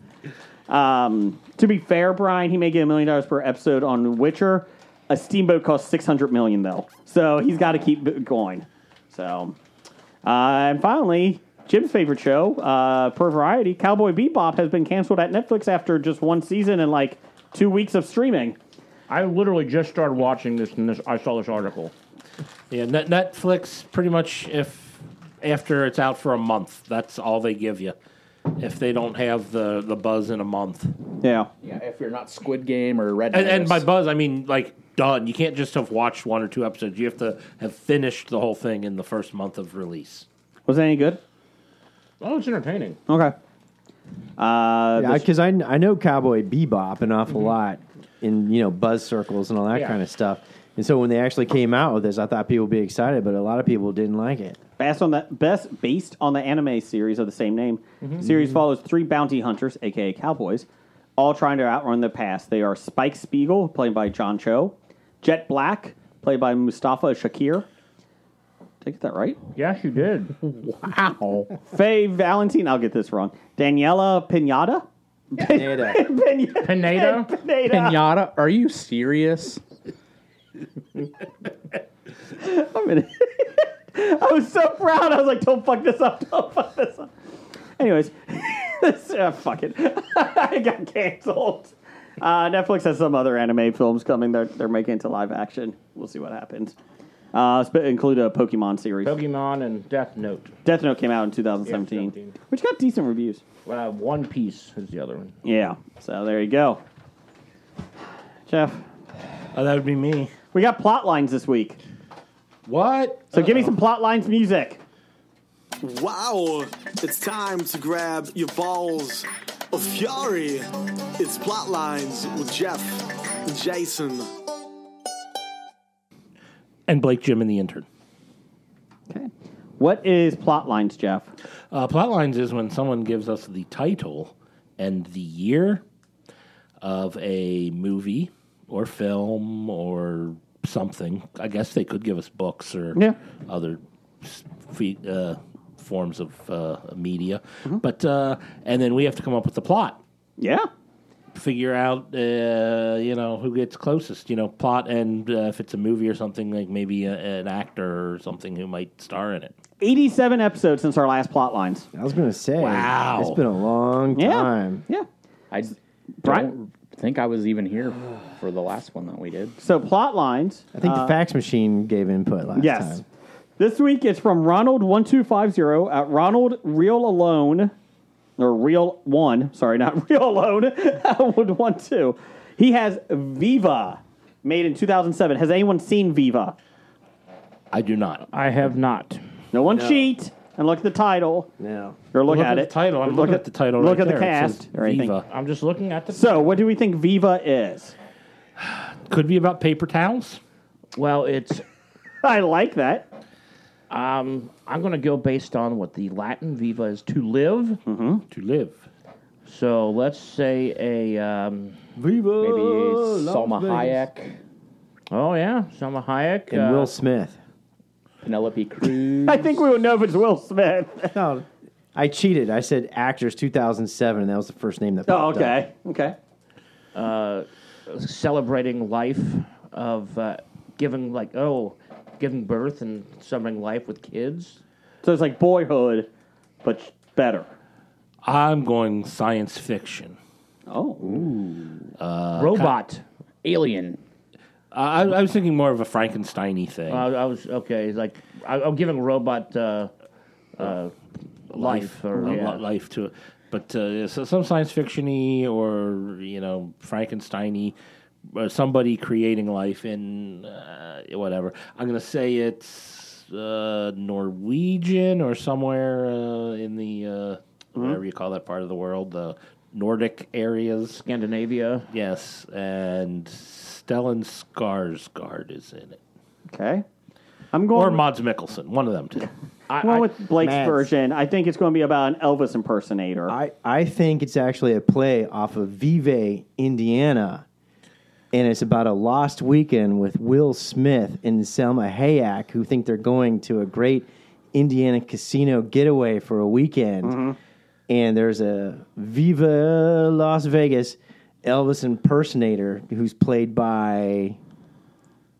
um, to be fair, Brian, he may get a million dollars per episode on Witcher. A steamboat costs six hundred million though, so he's got to keep b- going. So, uh, and finally, Jim's favorite show, uh, per Variety, Cowboy Bebop has been canceled at Netflix after just one season and like two weeks of streaming. I literally just started watching this, and this I saw this article. Yeah, Net- Netflix pretty much if after it's out for a month, that's all they give you. If they don't have the, the buzz in a month, Yeah. Yeah, if you're not Squid Game or Red and, and by Notice. buzz I mean like done. You can't just have watched one or two episodes. You have to have finished the whole thing in the first month of release. Was that any good? Well, Oh, it's entertaining. Okay. Uh, this- because I, kn- I know Cowboy Bebop an Mm-hmm. awful lot in you know buzz circles and all that Yeah. kind of stuff. And so when they actually came out with this, I thought people would be excited, but a lot of people didn't like it. based on that best based on the anime series of the same name. Series follows three bounty hunters, aka cowboys, all trying to outrun their past. They are Spike Spiegel, played by John Cho, Jet Black, played by Mustafa Shakir. Did I get that right? Yes, you did. Faye Valentine, I'll get this wrong. Daniela Pinata. Pineda. Pinata. Pineda. Pinata, are you serious? I was so proud. I was like, don't fuck this up. Don't fuck this up. Anyways, this, uh, fuck it. I got canceled. Uh, Netflix has some other anime films coming that they're making into live action. We'll see what happens. Uh, sp- include a Pokemon series. Pokemon and Death Note. Death Note came out in 2017, 17. which got decent reviews. Uh, One Piece is the other one. Yeah, so there you go. Jeff, Oh, that would be me. we got plot lines this week. What? So give me some plot lines music. Wow, it's time to grab your balls of fury. It's Plotlines with Jeff and Jason. And Blake Jim and the intern. Okay. What is plot lines, Jeff? Uh, plot lines is when someone gives us the title and the year of a movie or film or something. I guess they could give us books or Yeah. other s- fe- uh, forms of uh, media, but uh, and then we have to come up with the plot, Yeah. figure out uh, you know who gets closest, you know, plot, and uh, if it's a movie or something like maybe a, an actor or something who might star in it. 87 episodes since our last plot lines. I was gonna say, Wow. it's been a long Yeah. time. Yeah. I Brian? don't think I was even here for the last one that we did. So plot lines. I think the fax machine gave input last Uh, Yes. time. This week it's from Ronald one two five zero at Ronald Real Alone or Real One. Sorry, not Real Alone. Would one two. He has Viva, made in two thousand seven. Has anyone seen Viva? I do not. I have not. No one cheat and look at the title Yeah. or look, at, the it. title. I'm Look looking at- at the title. look right at the there. It cast says or anything. Viva. I'm just looking at the. So, what do we think Viva is? Could be about paper towels. well, it's. I like that. Um, I'm going to go based on what the Latin viva is to live. Mm-hmm. To live. So let's say a. Um, Viva Maybe Oh, Salma Hayek, oh yeah, Selma Hayek. and uh, Will Smith. Penelope Cruz. I think we would know if it's Will Smith. No, I cheated. I said actors 2007, and that was the first name that. oh, Popped Up. okay, okay. celebrating life of uh, giving like oh, giving birth and celebrating life with kids. So it's like Boyhood, but better. I'm going science fiction. Oh, Uh, Robot. Alien. I, I was thinking more of a Frankenstein-y thing. I, I was okay. Like I, I'm giving robot uh, uh, life or A yeah. lot life to it. But uh, so some science fiction-y or, you know, Frankenstein-y, uh, somebody creating life in uh, whatever. I'm going to say it's uh, Norwegian or somewhere uh, in the, uh, Mm-hmm. whatever you call that part of the world, the Nordic areas. Scandinavia. Yes, and Stellan Skarsgård is in it. okay. I'm going. Or Mods Mikkelsen, one of them too. I, Well, I- with Blake's Mads. version, I think it's going to be about an Elvis impersonator. I I think it's actually a play off of Vive, Indiana, and it's about a lost weekend with Will Smith and Selma Hayek, who think they're going to a great Indiana casino getaway for a weekend, and there's a Viva Las Vegas Elvis impersonator who's played by